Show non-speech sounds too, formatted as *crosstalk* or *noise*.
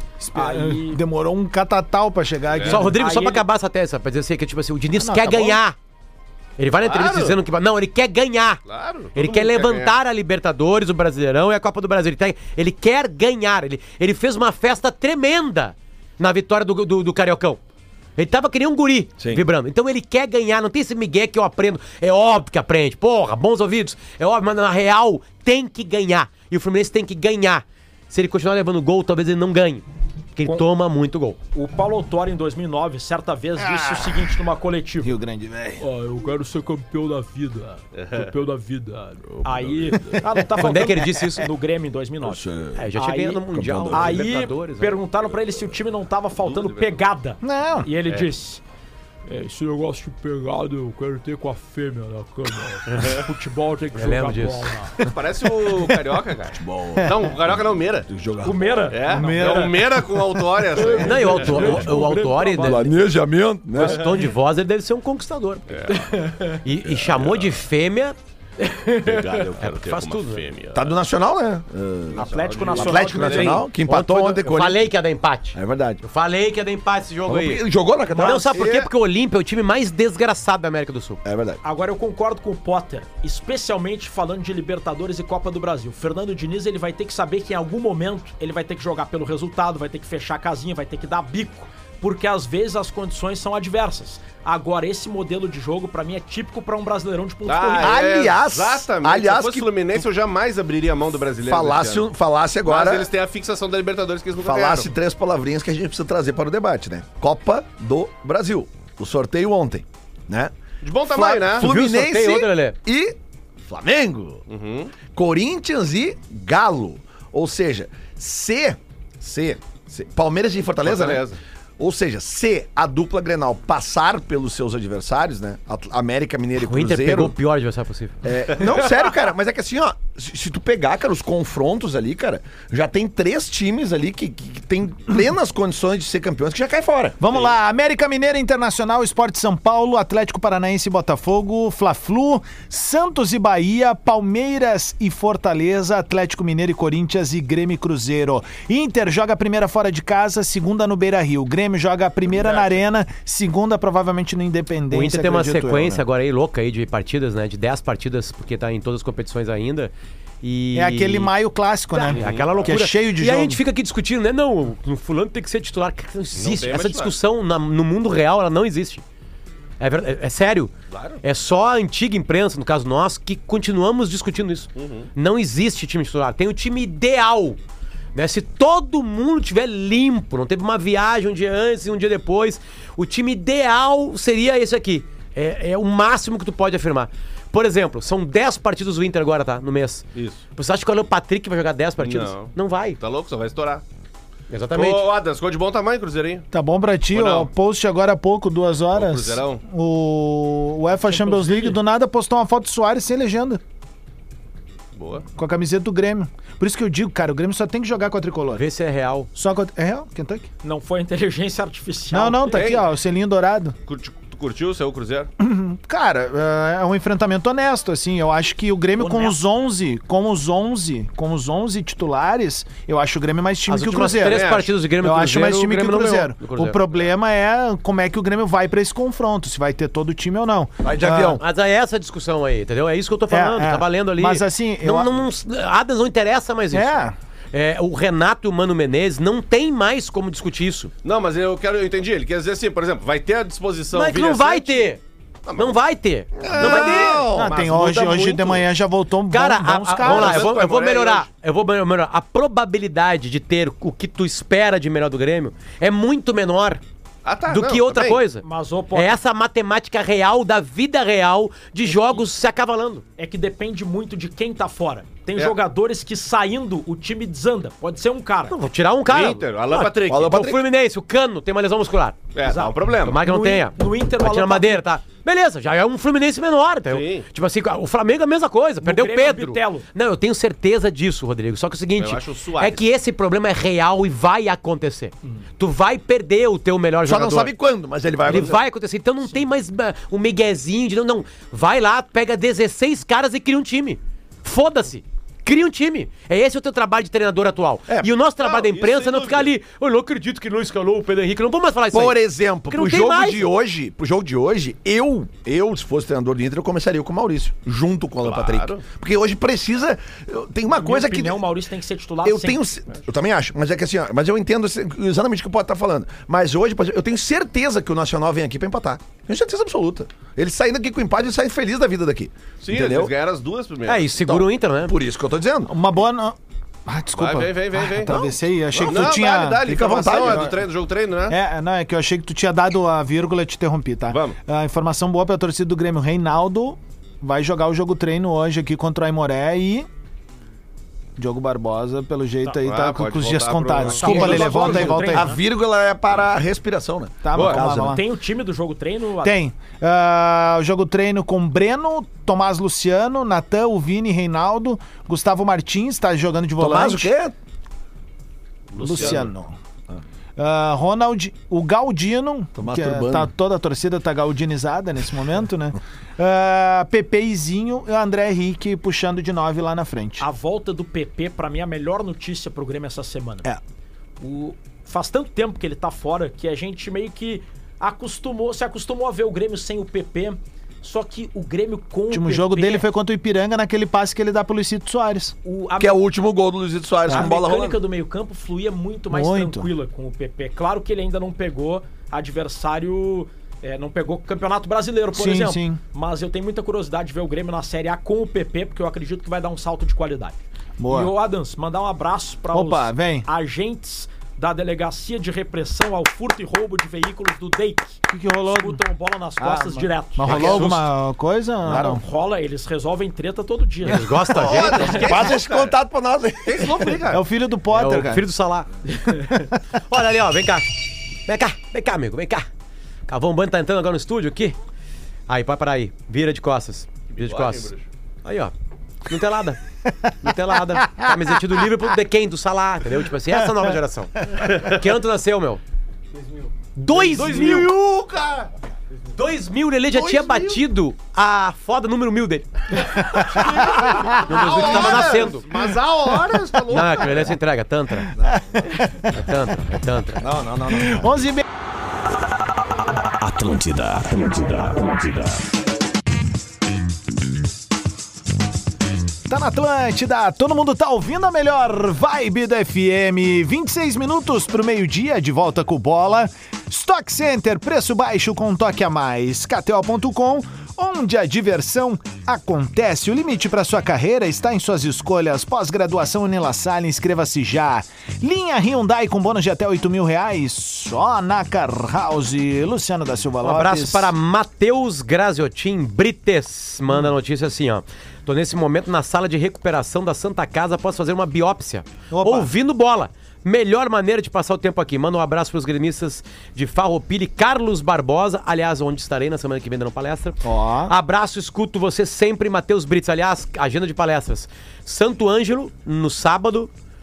Aí- Demorou um catatal pra chegar aqui. Só, Rodrigo, Aí só pra ele- acabar essa tese, pra dizer assim, que tipo assim, o Diniz É. Ah, não, quer tá bom. ganhar. Ele vai na entrevista Claro. dizendo que. Não, ele quer ganhar. Claro, todo ele mundo quer quer levantar a Libertadores, o Brasileirão e a Copa do Brasil. Ele, tem- ele quer ganhar. Ele, ele fez uma festa tremenda na vitória do, do, do Cariocão. Ele tava que nem um guri vibrando. Então ele quer ganhar, não tem esse migué que eu aprendo. É óbvio que aprende. Porra, bons ouvidos. É óbvio, mas na real tem que ganhar. E o Fluminense tem que ganhar. Se ele continuar levando gol, talvez ele não ganhe. Porque ele toma muito gol. O Paulo Autori, em 2009, certa vez Ah. disse o seguinte numa coletiva. Rio Grande, velho. Ó, eu quero ser campeão da vida. Campeão da vida. Aí. *laughs* Ah, não tá falando. é que ele disse isso? No Grêmio em 2009. É, já tinha Aí- ganhado no Mundial. Aí Libertadores, né? perguntaram pra ele se o time não tava faltando pegada. Não. E ele disse. "É, esse negócio de pegada eu quero ter com a fêmea na cama. Futebol tem que jogar lembro bola. disso. Parece o Carioca, cara. Não, o Carioca não, o Meira. O Meira? É, é o Meira com autória. essa aí. Não, e o autor, o, o autor ele deve- Planejamento, né? esse tom de voz, ele deve ser um conquistador. E, e chamou de fêmea. *laughs* Obrigado, eu quero ter faz uma tudo, né? fêmea. Tá do Nacional, né? um Atlético Nacional. Atlético de Belém. Nacional, que empatou Ontem- ontem com o eu Corinthians. falei que ia dar empate. É verdade. Eu falei que ia dar empate esse jogo aí. Ele Jogou na Catarina? Não, sabe por quê? Porque o Olímpia é o time mais desgraçado da América do Sul. É verdade. Agora eu concordo com o Potter, especialmente falando de Libertadores e Copa do Brasil. Fernando Diniz ele vai ter que saber que em algum momento ele vai ter que jogar pelo resultado, vai ter que fechar a casinha, vai ter que dar bico, porque às vezes as condições são adversas. Agora esse modelo de jogo pra mim é típico pra um brasileirão de pontos corridos. Ah, é, Aliás, exatamente. aliás se fosse que- Fluminense, eu jamais abriria a mão do brasileiro. Falasse, desse ano. falasse agora. Mas eles têm a fixação da Libertadores que eles nunca Falasse ganharam. três palavrinhas que a gente precisa trazer para o debate, né? Copa do Brasil. O sorteio ontem, né? De bom tamanho, Fla- né? Viu o Fluminense sorteio ontem, Lelê? e Flamengo. Uhum. Corinthians e Galo. Ou seja, se, se, se- Palmeiras e Fortaleza, Fortaleza. né? Ou seja, se a dupla Grenal passar pelos seus adversários, né? At- América Mineiro e O Inter Cruzeiro. pegou o pior adversário possível. É, não, sério, cara, mas é que assim, ó, se, se tu pegar, cara, os confrontos ali, cara, já tem três times ali que, que, que tem plenas condições de ser campeões que já cai fora. Vamos lá, América Mineira Internacional, Esporte São Paulo, Atlético Paranaense e Botafogo, Fla-Flu, Santos e Bahia, Palmeiras e Fortaleza, Atlético Mineiro e Corinthians e Grêmio e Cruzeiro. Inter joga a primeira fora de casa, segunda no Beira-Rio. Grêmio joga a primeira na Arena, segunda provavelmente no Independência. O Inter tem uma acredito eu, sequência né? agora aí louca aí de partidas, né? De 10 partidas, porque tá em todas as competições ainda. E... É aquele maio clássico, né? É Aquela loucura. Que é cheio de E aí jogo. a gente fica aqui discutindo, né? Não, o fulano tem que ser titular. Cara, não existe. tem mais Essa titular. discussão na- no mundo real, ela não existe. É, ver- é- é sério. É só a antiga imprensa, no caso nós, que continuamos discutindo isso. Uhum. Não existe time titular. Tem o time ideal. Né? Se todo mundo tiver limpo, não teve uma viagem um dia antes e um dia depois, o time ideal seria esse aqui. É, é o máximo que tu pode afirmar. Por exemplo, são 10 partidas do Inter agora, tá? No mês. Isso. Você acha que o Alan Patrick vai jogar 10 partidas? Não. vai. Tá louco? Só vai estourar. Exatamente. Ô, Adas, ficou de bom tamanho, Cruzeiro, hein? Tá bom pra ti, Ou ó. não? O post agora há pouco, duas horas. Cruzeirão? O UEFA Champions League do nada postou uma foto do Soares sem legenda. Boa. com a camiseta do Grêmio. Por isso que eu digo, cara, o Grêmio só tem que jogar com a tricolor. Vê se é real. Só com a... É real, Kentucky? Não foi inteligência artificial. Não, não, tá tem. aqui, ó, o selinho dourado. Curti- tu curtiu o seu Cruzeiro? Cara, é um enfrentamento honesto, assim. Eu acho que o Grêmio com Honesto. os 11, com os 11, com os 11 titulares, eu acho o Grêmio mais time As que o últimas Cruzeiro. três É. partidas do Grêmio eu e acho mais Cruzeiro, time o que o Grêmio não Cruzeiro. ganhou do Cruzeiro. O problema é como é que o Grêmio vai pra esse confronto, se vai ter todo o time ou não. Vai de Ah, avião. Mas é essa a discussão aí, entendeu? É isso que eu tô falando, É, é. tá valendo ali. Mas assim, Não, eu- não, não- Adams não interessa mais isso. É. É, o Renato e o Mano Menezes não tem mais como discutir isso. Não, mas eu quero, eu entendi. Ele quer dizer assim, por exemplo, vai ter à disposição. Mas é que não vai ter. Tá Não vai É, ter. Não vai ter. Ah, tem hoje, hoje de manhã já voltou bom, Cara, a- bons a- caras. vamos lá, eu Santo vou, eu vou Aimoré melhorar. hoje. Eu vou melhor- melhorar. A probabilidade de ter o que tu espera de melhor do Grêmio é muito menor Ah, tá, do não, que outra também. coisa. Mas, ô, Potter, É essa matemática real da vida real de jogos se acavalando. é que depende muito de quem tá fora. Tem É. jogadores que saindo, o time desanda. Pode ser um cara. Vou tirar um cara. Inter, Alan Patrick. Alan Então, Patrick. O Fluminense, o Cano, tem uma lesão muscular. É, dá um problema. Tomara que não No tenha. In- no Inter, o Bate na Alan madeira, tá? Beleza, já é um Fluminense menor, tá? Sim. é Tipo assim, o Flamengo é a mesma coisa, perdeu o Grêmio, Pedro. Bitelo. Não, eu tenho certeza disso, Rodrigo. Só que é o seguinte, Eu acho o Suárez. Hum. é que esse problema é real e vai acontecer. Tu vai perder o teu melhor Só jogador. não sabe quando, mas ele vai Ele acontecer. vai acontecer. Então não tem mais ah, um miguezinho de não, não. Vai lá, pega 16 caras e cria um time. Foda-se. Cria um time. É esse o teu trabalho de treinador atual. e o nosso trabalho da isso imprensa é sem não ficar ali. Eu não acredito que não escalou o Pedro Henrique. Não vamos mais falar isso Por aí. exemplo, Porque não pro tem jogo mais. de hoje, pro jogo de hoje, eu, eu, se fosse treinador do Inter, eu começaria com o Maurício, junto com o Alan Patrick. Porque hoje precisa. eu- Tem uma coisa que. opinião, o Maurício tem que ser titular Ah, Eu sempre. um tenho. ce- Eu também acho, mas é que assim, ó, mas eu entendo assim, exatamente o que o Potter tá falando. Mas hoje, por exemplo, eu tenho certeza que o Nacional vem aqui pra empatar. Tenho certeza absoluta. Ele saindo aqui com empate, ele sai feliz da vida daqui. Sim, entendeu? eles ganharam as duas primeiras. É, e segura o Inter, né? Por isso que eu tô dizendo. Uma boa. no- Ah, desculpa. Vai, vem, vem, vem, Ah, vem. Atravessei, achei que tu Não, tinha. dá-lhe, dá-lhe. Fica à Informação vontade. é do treino, do jogo treino, né? É, não, é que eu achei que tu tinha dado a vírgula e te interrompi, tá? Vamos. A informação boa pra torcida do Grêmio. Reinaldo vai jogar o jogo treino hoje aqui contra o Aimoré e. Diogo Barbosa, pelo jeito aí, tá Ah, com, pode com os dias voltar pro- contados. Tá, Desculpa, mas Lele, joga volta hoje aí, o volta aí. treino, A né? vírgula é para a respiração, né? então, Tá, Boa. mas calma, Casa, vamos lá. Tem o time do jogo treino. Tem. Ah, o jogo treino com Breno, Tomás Luciano, Natan, o Vini, Reinaldo, Gustavo Martins, tá jogando de volante. né? Tomás o quê? Luciano. Ah, Ronald, o Galdino, Tomás que é- Turbano. tá, toda a torcida tá gaudinizada nesse momento, *laughs* né? Ah, Pepeizinho e o André Henrique puxando de nove lá na frente. A volta do PP, pra mim, é a melhor notícia pro Grêmio essa semana. É. O... Faz tanto tempo que ele tá fora que a gente meio que acostumou, se acostumou a ver o Grêmio sem o PP. Só que o Grêmio com o O último PP, jogo dele foi contra o Ipiranga naquele passe que ele dá pro Luizito Soares. o, a Que é o último gol do Luizito Soares A Tá. com bola mecânica rolando. do meio-campo fluía muito mais Muito. tranquila com o PP. Claro que ele ainda não pegou adversário. é, não pegou o Campeonato Brasileiro, por Sim, exemplo. sim. Mas eu tenho muita curiosidade de ver o Grêmio na Série A com o PP, porque eu acredito que vai dar um salto de qualidade. Boa. E o Adams, mandar um abraço para Opa, os vem. agentes da Delegacia de Repressão ao Furto e Roubo de Veículos do DEIC. O que que rolou? Ah, Escutam bola nas costas mas- direto. É Mas rolou alguma coisa? Cara, Não. rola, eles resolvem treta todo dia. né? Gosta é gente? Passa esse contato pra nós aí. É o filho do É Potter, o cara. filho do Salá. Olha ali, ó, vem cá. Vem cá, vem cá, amigo, vem cá. Cavão Bando tá entrando agora no estúdio aqui. Aí, pode parar aí. Vira de costas. Vira de costas. Aí, ó. Nutelada. Nutelada. Camiseta do livro pro The Ken, do Salá, entendeu? Tipo assim, essa nova geração. Que ano tu nasceu, meu? 2000. 2000, cara! 2000, Lele já tinha batido a foda número *laughs* mil dele. número mil que tava nascendo. Mas há horas, tá louco? Não, aquilo ali é essa entrega, Tantra. É Tantra, é Tantra. Não, não, não, não. *laughs* 11 e meia. Atlântida, Atlântida, Atlântida. Tá na Atlântida, todo mundo tá ouvindo a melhor vibe da FM. 26 minutos pro meio-dia, de volta com bola. Stock Center, preço baixo com um toque a mais. KTO.com, onde a diversão acontece. O limite para sua carreira está em suas escolhas. Pós-graduação Unila Salle, inscreva-se já. Linha Hyundai com bônus de até 8 mil reais, só na Car House. Luciano da Silva Um Lopes. abraço para Matheus Graziotin Brites. Manda a notícia assim, ó. Tô nesse momento na sala de recuperação da Santa Casa após fazer uma biópsia. Opa. Ouvindo bola. Melhor maneira de passar o tempo aqui. Manda um abraço pros gremistas de Farroupilha e Carlos Barbosa. Aliás, onde estarei na semana que vem dando palestra. Ó. Abraço, escuto você sempre, Matheus Brites. Aliás, agenda de palestras. Santo Ângelo, no sábado.